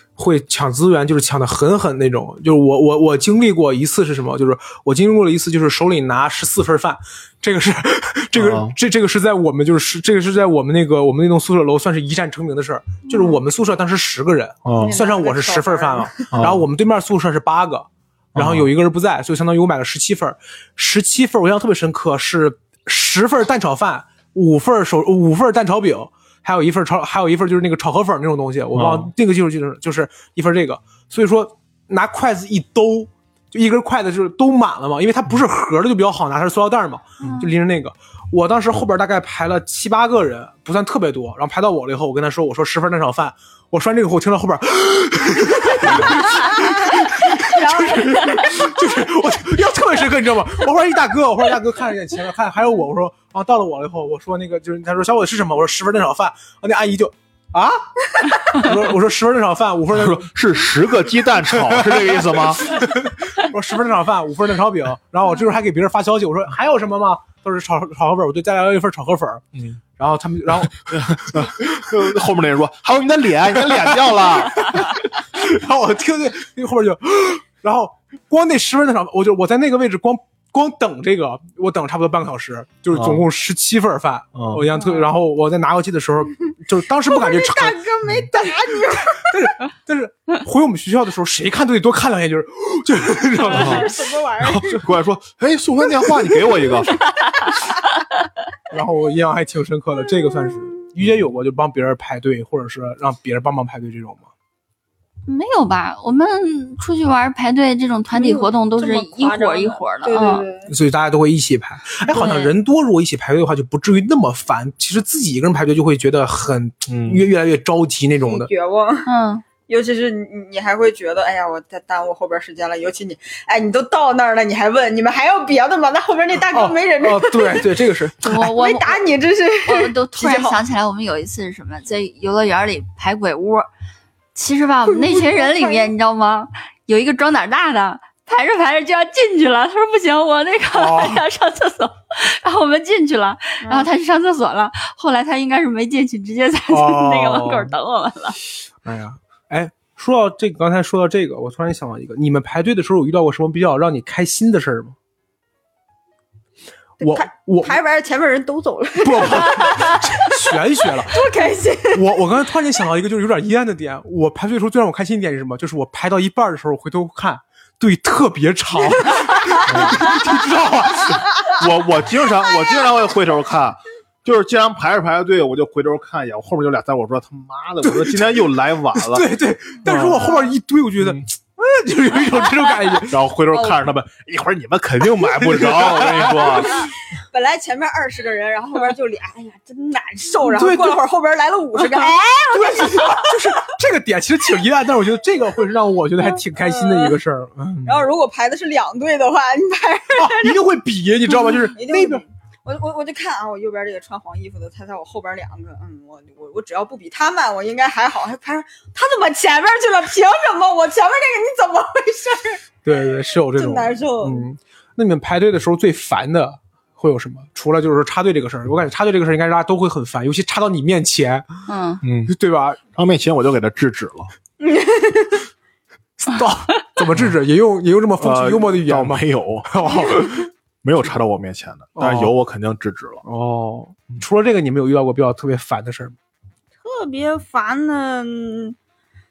会抢资源，就是抢的狠狠那种。就是我我我经历过一次是什么？就是我经历过了一次，就是手里拿十四份饭，这个是 这个、哦这这个是在我们就是是这个是在我们那个我们那栋宿舍楼算是一战成名的事儿。就是我们宿舍当时十个人，哦算上我是十份饭了，哦然后我们对面宿舍是八个，然后有一个人不在，所以相当于我买了十七份儿，十七份儿我印象特别深刻，是十份儿蛋炒饭，五份儿手五份儿蛋炒饼，还有一份儿炒，还有一份儿就是那个炒河粉儿那种东西，我忘了哦那个就是就是就是一份儿这个，所以说拿筷子一兜。就一根筷子就是兜满了嘛，因为它不是盒的就比较好拿，它是塑料袋儿嘛，就拎着那个。我当时后边大概排了七八个人，不算特别多，然后排到我了以后，我跟他说，我说十份蛋炒饭，我说完这个以后，我听到后边 就是我就要特别深刻，你知道吗？我后来一大哥，我后来一大哥看了一眼前面，看还有我，我说啊，到了我了以后，我说那个就是他说小伙子吃什么？我说十份蛋炒饭，啊，那阿姨就啊， 我说我说十份蛋炒饭，五份他蛋说是十个鸡蛋炒，是这个意思吗？ 我说十份蛋炒饭，五份蛋炒饼，然后我这时候还给别人发消息，我说还有什么吗？都是炒炒河粉，我就再来一份炒河粉。嗯，然后他们，然后后面那人说还有你的脸，你的脸掉了。 然后我听见那后边就，然后光那十分钟场，我就我在那个位置光光等这个，我等差不多半个小时，就是总共十七份饭，嗯我印象特别。然后我在拿过去的时候，就是当时不感觉长，大哥没打你，但是回我们学校的时候，谁看都得多看两眼，就是 就是知道吗？这是什么玩意儿？过来说，哎，素芬电话，你给我一个。然后我印象还挺深刻的，这个算是于姐有过就帮别人排队，或者是让别人帮忙排队这种吗？没有吧？我们出去玩排队这种团体活动都这是么一夸张伙的一伙的，对嗯对对，所以大家都会一起排。哎，好像对人多，如果一起排队的话，就不至于那么烦。其实自己一个人排队就会觉得很嗯越越来越着急那种的。绝望，嗯，尤其是你你还会觉得，哎呀，我耽耽误后边时间了。尤其你，哎，你都到那儿了，你还问你们还有别的吗？那后边那 大哥哦没忍住，哦，对对，这个是嗯我我 没打你，这是我 都突脾然气好想起来，我们有一次是什么，在游乐园里排鬼屋。其实吧，我们那群 人里面，你知道吗？有一个装胆大的，排着排着就要进去了。他说不行，我那个、哦 嗯要上厕所。然后我们进去了，然后他去上厕所了。后来他应该是没进去，直接在哦那个门口等我们了。哎呀，哎，说到这个，刚才说到这个，我突然想到一个，你们排队的时候有遇到过什么比较让你开心的事儿吗？我排我排完前面人都走了，不不玄学了，多开心！我我刚才突然间想到一个就是有点阴暗的点，我排队的时候最让我开心一点是什么？就是我排到一半儿的时候我回头看队特 别长， 我我经常我经常会回头看，就是既然排着排着队，我就回头看一眼。我后面有俩三，我说他妈的，我说今天又来晚了。对对，但是我后面一堆，我觉得，嗯，就是有一种这种感觉。然后回头看着他们，一会儿你们肯定买不着。我跟你说，啊本来前面二十个人，然后后边就俩，哎呀，真难受。然后对过了会儿，后边来了五十 个，哎，对，就是这个点其实挺阴暗，但是我觉得这个会是让我觉得还挺开心的一个事儿。 嗯，然后如果排的是两队的话，你排啊一定会比，你知道吗？就是 一定那会边比。我我我就看啊，我右边这个穿黄衣服的，他在我后边两个，嗯，我我我只要不比他慢，我应该还好。还他说他怎么前面去了？凭什么我前面这个你怎么回事？对对是有这真种。难受。嗯，那你们排队的时候最烦的会有什么？除了就是说插队这个事儿，我感觉插队这个事儿应该大家都会很烦，尤其插到你面前， 嗯，嗯，对吧？ 张面前我就给他制止了。到怎么制止？也用也用这么风趣幽默的语呃倒言吗？哦没有， 没有查到我面前的，但是有我肯定制止了。哦，除了这个，你们有遇到过比较特别烦的事儿吗？特别烦的，嗯